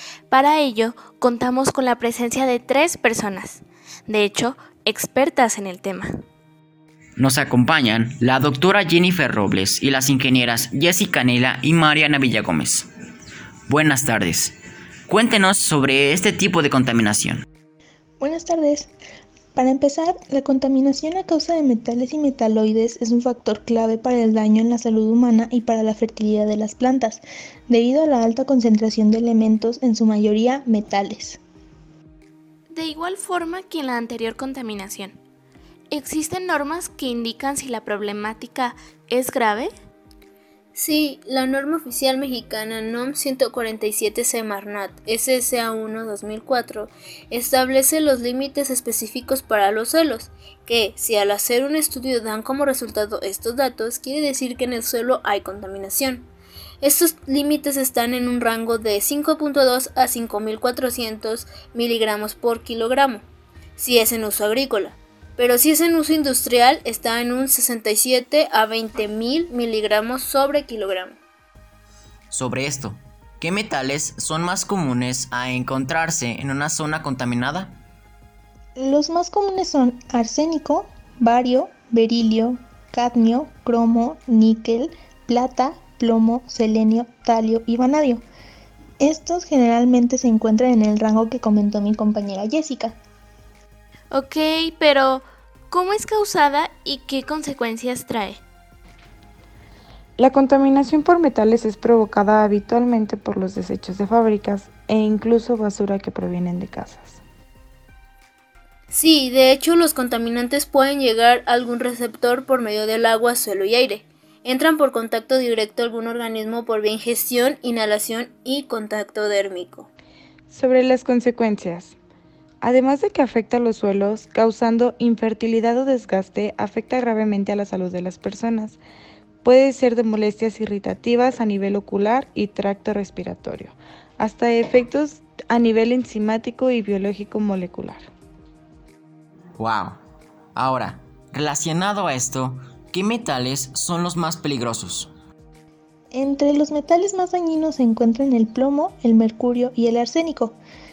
Para ello, contamos con la presencia de tres personas, de hecho, expertas en el tema. Nos acompañan la doctora Jennifer Robles y las ingenieras Jessica Nela y Mariana Villagómez. Buenas tardes. Cuéntenos sobre este tipo de contaminación. Buenas tardes. Para empezar, la contaminación a causa de metales y metaloides es un factor clave para el daño en la salud humana y para la fertilidad de las plantas, debido a la alta concentración de elementos, en su mayoría metales. De igual forma que en la anterior contaminación, ¿existen normas que indican si la problemática es grave? Sí, la norma oficial mexicana NOM 147 Semarnat SSA1-2004 establece los límites específicos para los suelos, que si al hacer un estudio dan como resultado estos datos, quiere decir que en el suelo hay contaminación. Estos límites están en un rango de 5.2 a 5.400 miligramos por kilogramo, si es en uso agrícola pero si es en uso industrial está en un 67 a 20 mil miligramos sobre kilogramo. Sobre esto, ¿qué metales son más comunes a encontrarse en una zona contaminada? Los más comunes son arsénico, bario, berilio, cadmio, cromo, níquel, plata, plomo, selenio, talio y vanadio. Estos generalmente se encuentran en el rango que comentó mi compañera Jessica. Ok, pero ¿Cómo es causada y qué consecuencias trae? La contaminación por metales es provocada habitualmente por los desechos de fábricas e incluso basura que provienen de casas. Sí, de hecho los contaminantes pueden llegar a algún receptor por medio del agua, suelo y aire. Entran por contacto directo a algún organismo por vía ingestión, inhalación y contacto dérmico. Sobre las consecuencias. Además de que afecta a los suelos, causando infertilidad o desgaste, afecta gravemente a la salud de las personas. Puede ser de molestias irritativas a nivel ocular y tracto respiratorio, hasta efectos a nivel enzimático y biológico molecular. Wow. Ahora, relacionado a esto, ¿qué metales son los más peligrosos? Entre los metales más dañinos se encuentran el plomo, el mercurio y el arsénico.